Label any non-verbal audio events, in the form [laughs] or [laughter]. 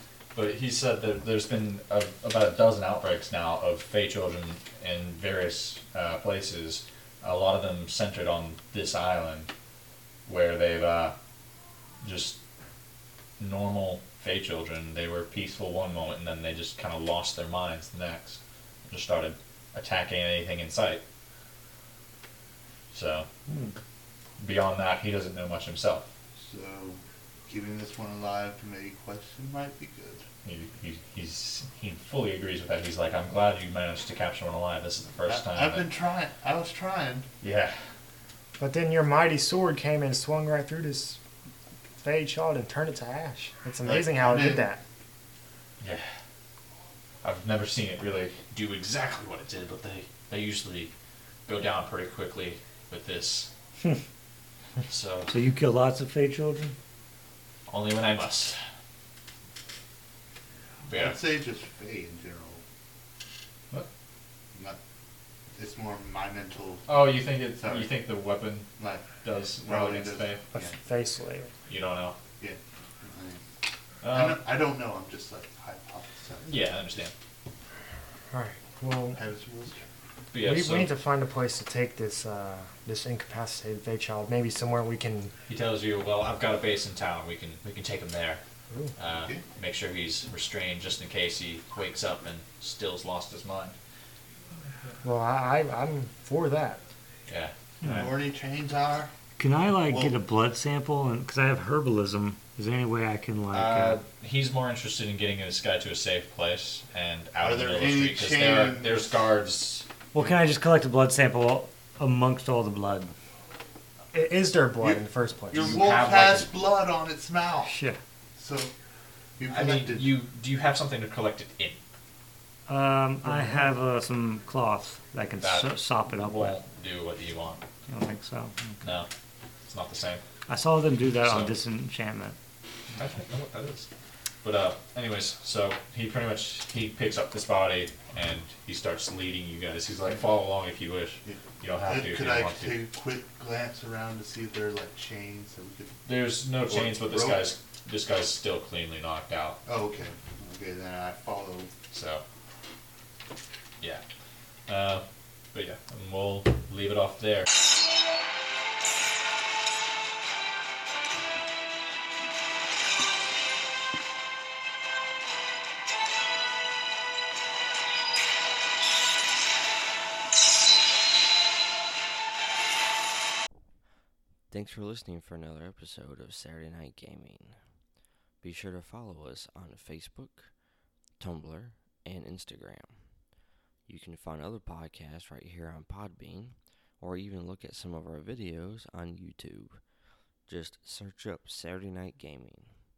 but he said that there's been a, about a dozen outbreaks now of Fey children in various uh, places. A lot of them centered on this island, where they've uh, just normal Fey children. They were peaceful one moment, and then they just kind of lost their minds the next. Just started attacking anything in sight. So beyond that, he doesn't know much himself. So, keeping this one alive to maybe question might be good. He, he, he's, he fully agrees with that. He's like, I'm glad you managed to capture one alive. This is the first I, time. I've that-" been trying. I was trying. yeah. But then your mighty sword came and swung right through this fade shot and turned it to ash. It's amazing how it did that. Yeah. I've never seen it really do exactly what it did, but they, they usually go down pretty quickly with [laughs] this. so, So you kill lots of Fey children? only when I must. But yeah. I'd say just Fey in general. What? Not, it's more my mental, Oh, you think it? Sorry. You think the weapon like, does well Probably against does. Faye? A Yeah. face slayer. You don't know. yeah. I, Um, don't, I don't know. I'm just like hypothesizing. yeah, I understand. All right. Well, I was- was- But yeah, we, so we need to find a place to take this uh, this incapacitated fade child. Maybe somewhere we can. He tells you, "Well, I've got a base in town. We can we can take him there. Ooh. Uh, Okay. Make sure he's restrained, just in case he wakes up and still's lost his mind." Well, I, I I'm for that. Yeah. Morning chains are. Can I like Well- get a blood sample? Because I have herbalism. Is there any way I can like? Uh, Uh, he's more interested in getting this guy to a safe place and out Are in the there middle of the any street because there are, chains? there's guards. well, can I just collect a blood sample amongst all the blood? I- Is there blood You- in the first place? Your you wolf have, like, has a- blood on its mouth. Shit. So you I mean, collected. you do you have something to collect it in? Um, I have uh, some cloth that I can That so- sop it up Won't with. do what you want. I don't think so. No, it's not the same. I saw them do that on So- disenchantment. I don't know what that is. But uh, anyways, so he pretty much he picks up this body and he starts leading you guys. He's like, follow along if you wish. Yeah. You don't have Uh, to if you could don't I want to. take a quick glance around to see if there are like chains that we could? There's no chains, but this rope? guy's this guy's still cleanly knocked out. Oh, okay. Okay, then I follow. So Yeah. Uh, but yeah, and we'll leave it off there. Thanks for listening for another episode of Saturday Night Gaming. Be sure to follow us on Facebook, Tumblr, and Instagram. You can find other podcasts right here on Podbean, or even look at some of our videos on YouTube. Just search up Saturday Night Gaming.